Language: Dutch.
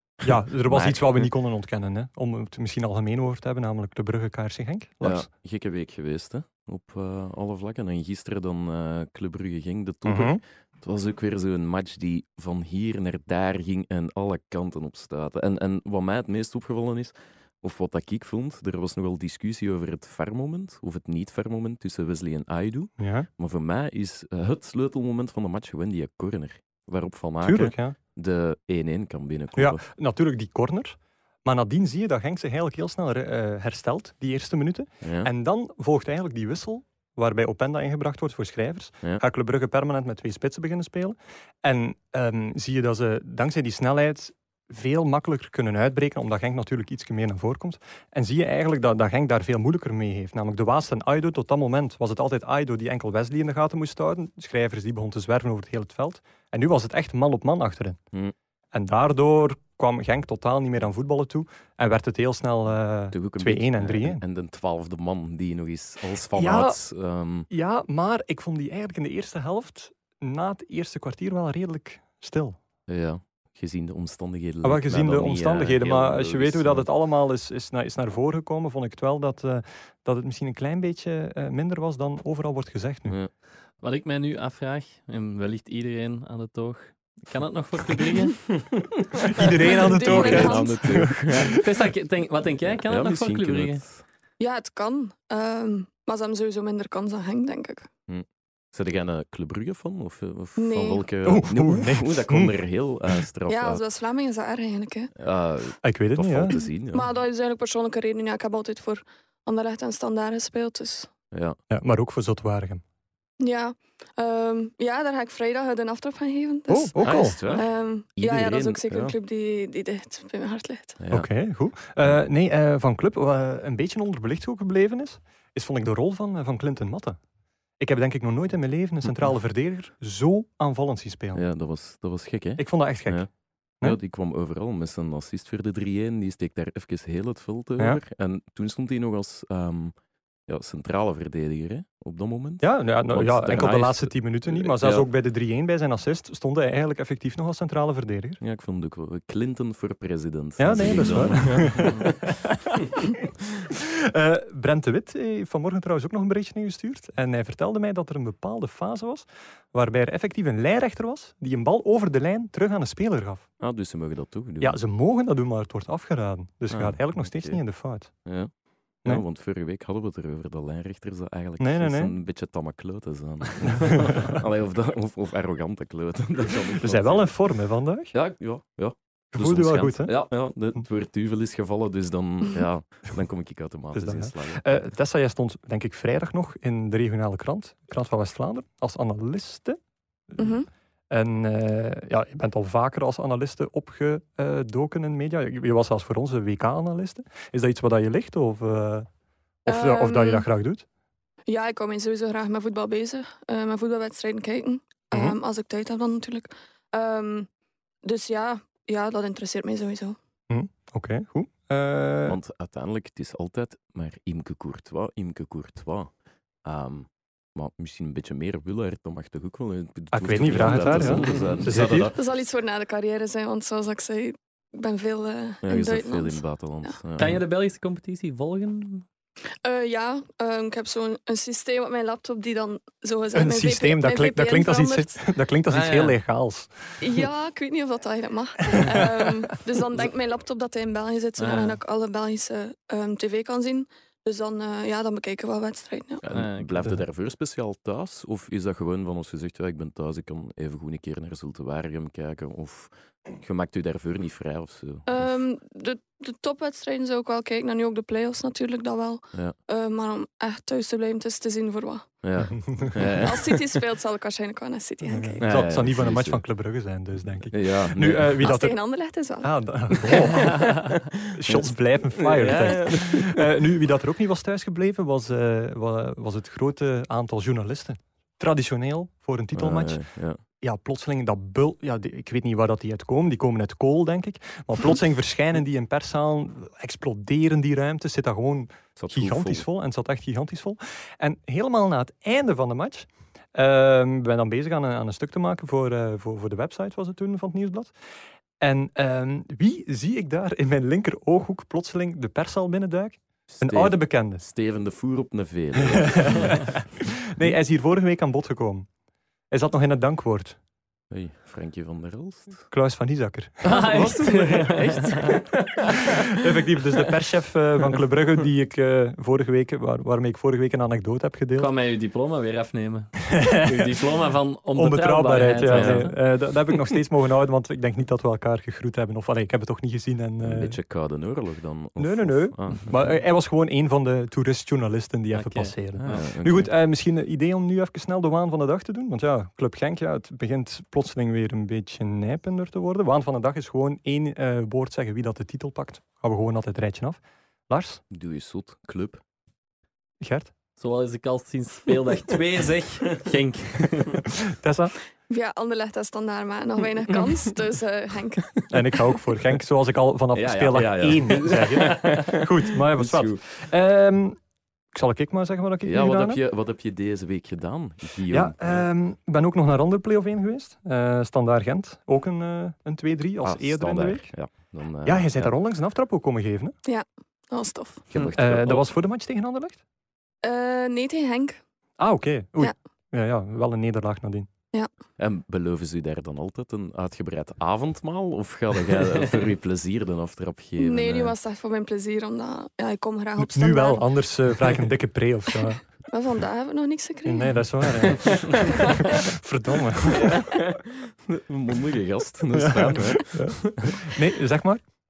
ja, er was Maar- iets wat we niet konden ontkennen. Hè? Om het misschien algemeen over te hebben, namelijk de bruggekaarsje Genk. Ja, Lars. gekke week geweest, hè? Op eh, alle vlakken. En gisteren dan eh Club Brugge ging, de topper. Mhm. Het was ook weer zo'n match die van hier naar daar ging en alle kanten op stuitte. En, en wat mij het meest opgevallen is, of wat dat ik vond, er was nogal discussie over het VAR-moment, of het niet-VAR-moment tussen Wesley en Aidu. Ja, Maar voor mij is eh, het sleutelmoment van de match gewoon die corner, waarop Van Aken tuurlijk. Ja. de 1-1 kan binnenkomen. Natuurlijk die corner. Maar nadien zie je dat Genk zich eigenlijk heel snel eh, herstelt, die eerste minuten. Ja. En dan volgt eigenlijk die wissel, waarbij Openda ingebracht wordt voor schrijvers. Ja. Gaat Club Brugge permanent met twee spitsen beginnen spelen. En ehm, zie je dat ze dankzij die snelheid veel makkelijker kunnen uitbreken, omdat Genk natuurlijk iets meer naar voren komt. En zie je eigenlijk dat, dat Genk daar veel moeilijker mee heeft. Namelijk de Waas en Aido, tot dat moment was het altijd Aido die enkel Wesley in de gaten moest houden. Schrijvers die begon te zwerven over het hele veld. En nu was het echt man op man achterin. Hm. En daardoor kwam Genk totaal niet meer aan voetballen toe en werd het heel snel... eh, Toch ook een 2-1 en beetje, 3-1. eh, En de twaalfde man die nog eens als Van Ja. Aert, ehm, Ja, maar ik vond die eigenlijk in de eerste helft, na het eerste kwartier, wel redelijk stil. Ja, gezien de omstandigheden. Ah, wel lijkt mij gezien dat de niet, eh, omstandigheden, heel dus, eh, maar als je weet hoe dat logisch, het allemaal is, is, na- is naar voren gekomen, vond ik het wel dat, eh, dat het misschien een klein beetje eh, minder was dan overal wordt gezegd nu. Ja. Wat ik mij nu afvraag, en wellicht iedereen aan het oog, kan het nog voor Club Brugge? Iedereen aan het Iedereen oog, hè. aan het- Tessa, ik denk- wat denk jij? Kan Ja, het nog voor misschien Club kunnen we Brugge? het. Ja, het kan. Ehm, maar ze hebben sowieso minder kans dan Henk, denk ik. Zijn jij een Club Brugge fan? Of, eh, of Nee. van welke... Oeh, Nee, oeh, nee. oeh, dat komt er heel eh, straf ja, als uit. we Vlamingen is dat erg eigenlijk. Hè. Ja, Ik weet het tof niet, hè. om te zien. Ja. Maar dat is eigenlijk persoonlijke reden. Ja, ik heb altijd voor Anderlecht en Standaard gespeeld. Dus Ja. Ja, maar ook voor Zotwaardigem. ja. Ehm, ja, daar ga ik vrijdag de aftrap van geven. Dus, oh, ook Ah, al. is het ehm, waar? ja, ja, dat is Iedereen, ook zeker ja. een club die, die dicht bij mijn hart ligt. Ja. Oké, goed. Eh, nee, eh, van club, wat een beetje onderbelicht ook gebleven is, is vond ik de rol van, eh, van Clinton Matte. Ik heb denk ik nog nooit in mijn leven een centrale verdediger zo aanvallend zien spelen. Ja, dat was, dat was gek, hè? Ik vond dat echt gek. Ja. Nee? Ja, die kwam overal met zijn assist voor de 3-1. Die steekt daar even heel het veld over. En toen stond hij nog als ehm, ja, centrale verdediger hè, op dat moment. Ja, nou, nou, Want ja daarna enkel de is- laatste tien minuten niet, maar zelfs Ja. ook bij de 3-1 bij zijn assist stond hij eigenlijk effectief nog als centrale verdediger. Ja, ik vond het ook wel. Clinton voor president. Ja, nee, zie dat je is dan. waar. Eh, Brent de Wit heeft vanmorgen trouwens ook nog een berichtje ingestuurd. En hij vertelde mij dat er een bepaalde fase was waarbij er effectief een lijnrechter was die een bal over de lijn terug aan de speler gaf. Ah, dus ze mogen dat toch doen. Ja, ze mogen dat doen, maar het wordt afgeraden. Dus je Ah, gaat eigenlijk nog steeds oké. niet in de fout. Ja. Ja, Nou, Nee. want vorige week hadden we het erover dat lijnrechters dat eigenlijk Nee, nee, zo'n nee. een beetje tamme kloten zijn. Allee, of, dat, of, of arrogante kloten. dat kan ook We wel zijn wel zijn. in vorm hè, vandaag. Ja, ja, ja. Dus Je voelde je wel goed, hè? Ja, ja de, het woord duvel is gevallen, dus dan, ja, dan kom ik automatisch Dus dan, in hè. slag. Eh, Tessa, jij stond denk ik vrijdag nog in de regionale krant, Krant van West-Vlaanderen, als analiste. Mhm. En eh, ja, je bent al vaker als analiste opgedoken in media. Je je was zelfs voor onze WK-analiste. Is dat iets wat je ligt of, eh, of, ja, of dat je dat Ehm, graag doet? Ja, ik hou me sowieso graag met voetbal bezig. eh met voetbalwedstrijden kijken. Mhm. Ehm, als ik tijd heb dan natuurlijk. Ehm, dus ja, ja, dat interesseert mij sowieso. Oké, goed. Eh, Want uiteindelijk, het is altijd maar Imke Courtois, Imke Courtois. Ehm, maar misschien een beetje meer Willard, dat mag toch ook wel... Ik Ah, weet niet, vraag het haar, ja. Ze zit hier. Dat zal iets voor na de carrière zijn, want zoals ik zei, ik ben veel eh, Ja, in je zit veel Duitsland. in het buitenland. Ja. Kan je de Belgische competitie volgen? Eh, ja, ehm, ik heb zo'n een systeem op mijn laptop die dan zo gezegd een mijn systeem, dat VP mijn klinkt, dat VPN klinkt als iets, verandert. dat klinkt als Ah, iets ja. heel legaals. Ja, ik weet niet of dat eigenlijk mag. Ehm, dus dan denkt mijn laptop dat hij in België zit, zodat Ah. ik alle Belgische ehm, tv kan zien. Dus dan, eh, ja, dan bekijken we wel wedstrijden. Ja. En Ah, oké. blijft het daarvoor speciaal thuis? Of is dat gewoon van ons gezegd, ja, ik ben thuis, ik kan even goed een keer naar Zultuarium kijken? Of je maakt u daarvoor niet vrij of zo? Eh. Ehm, de, de topwedstrijden zou ik wel kijken. En nu ook de play-offs natuurlijk, dat wel. Ja. Eh, maar om echt thuis te blijven, het is te zien voor wat. ja. Ja. Als City speelt, zal ik waarschijnlijk wel naar City gaan kijken. het, zal, het zal niet van een precies, match ja. van Club Brugge zijn, dus denk ik. Ja, Nu, nee. eh, wie Als dat er... tegen Anderlecht is wel. Ah, da- oh. Shots blijven fired. Ja, hè. ja. Eh, nu, wie dat er ook niet was thuisgebleven, was, eh, wa- was het grote aantal journalisten. Traditioneel voor een titelmatch. Ah, ja. Ja, plotseling dat bul... Ja, die- ik weet niet waar dat die uit komen. Die komen uit kool, denk ik. Maar plotseling verschijnen die in perszaal, exploderen die ruimtes. Zit daar gewoon Het zat goed gigantisch vol. En het zat echt gigantisch vol. En helemaal na het einde van de match. ehm ik ben dan bezig aan een, aan een stuk te maken voor, eh, voor, voor de website, was het toen, van het Nieuwsblad. En ehm, wie zie ik daar in mijn linker ooghoek plotseling de perszaal binnenduiken? Een Steven- oude bekende. Steven de Voer op een vele. ja. nee, hij is hier vorige week aan bod gekomen. Hij zat nog in het dankwoord. Hey, Frankie van der Elst. Klaus van Niezakker. Ah, Wat? echt? Echt? Effectief, dus de perschef eh, van Club Brugge, die ik, eh, vorige week, waar, waarmee ik vorige week een anekdote heb Ik gedeeld. kwam mij uw diploma weer afnemen. Uw diploma van Onbetrouwbaarheid, onbetrouwbaarheid. ja. ja. nee. Eh, dat, dat heb ik nog steeds mogen houden, want ik denk niet dat we elkaar gegroet hebben. Of allee, ik heb het toch niet gezien. En, Een eh, beetje koude oorlog dan. of- Nee, nee, of- nee. ah. Maar eh, hij was gewoon een van de toeristjournalisten die even Oké. passeren. Ah, oké. Nu goed, eh, misschien een idee om nu even snel de waan van de dag te doen. Want ja, Club Genk, ja, het begint plotseling weer een beetje nijpender te worden. Waan van de dag is gewoon één eh, woord zeggen wie dat de titel pakt. Gaan we gewoon altijd het rijtje af. Lars, Doe je zot, club. Gert, Zoals ik al sinds speeldag 2 zeg, Genk. Tessa. Ja, Anderlecht en Standaard maken nog weinig kans. Dus eh Henk. En ik ga ook voor Genk, zoals ik al vanaf Ja, ja, speeldag ja, ja. één zeg. hè. Goed, maar wat Is wat. goed. Ehm, ik zal ik maar zeggen wat ik hier Ja, wat gedaan heb, je, wat heb je deze week gedaan, Guillaume? Ja, ehm, ik ben ook nog naar andere play-off 1 geweest. Eh Standaard Gent, ook een, eh, een 2-3 als Ah, eerder in de standaard. week. Ja, dan, eh, Ja, jij bent daar onlangs een aftrap ook komen geven. Hè? Dat was tof. Je Oh, mocht Eh, wel- dat was voor de match tegen Anderlecht? Eh, nee, tegen Henk. Ah, oké. Oei. Ja. Ja, ja, wel een nederlaag nadien. En beloven ze u daar dan altijd een uitgebreid avondmaal? Of ga jij voor uw plezier de aftrap geven? nee, die eh? was echt voor mijn plezier. Omdat, ja, ik kom graag Ah, op Nu standaard. wel, anders eh, vraag ik een dikke pre of zo. Maar vandaag hebben we nog niks gekregen. Nee, dat is waar. ja. Verdomme. Een mondige gast, dat is fijn, hè? Nee, zeg maar.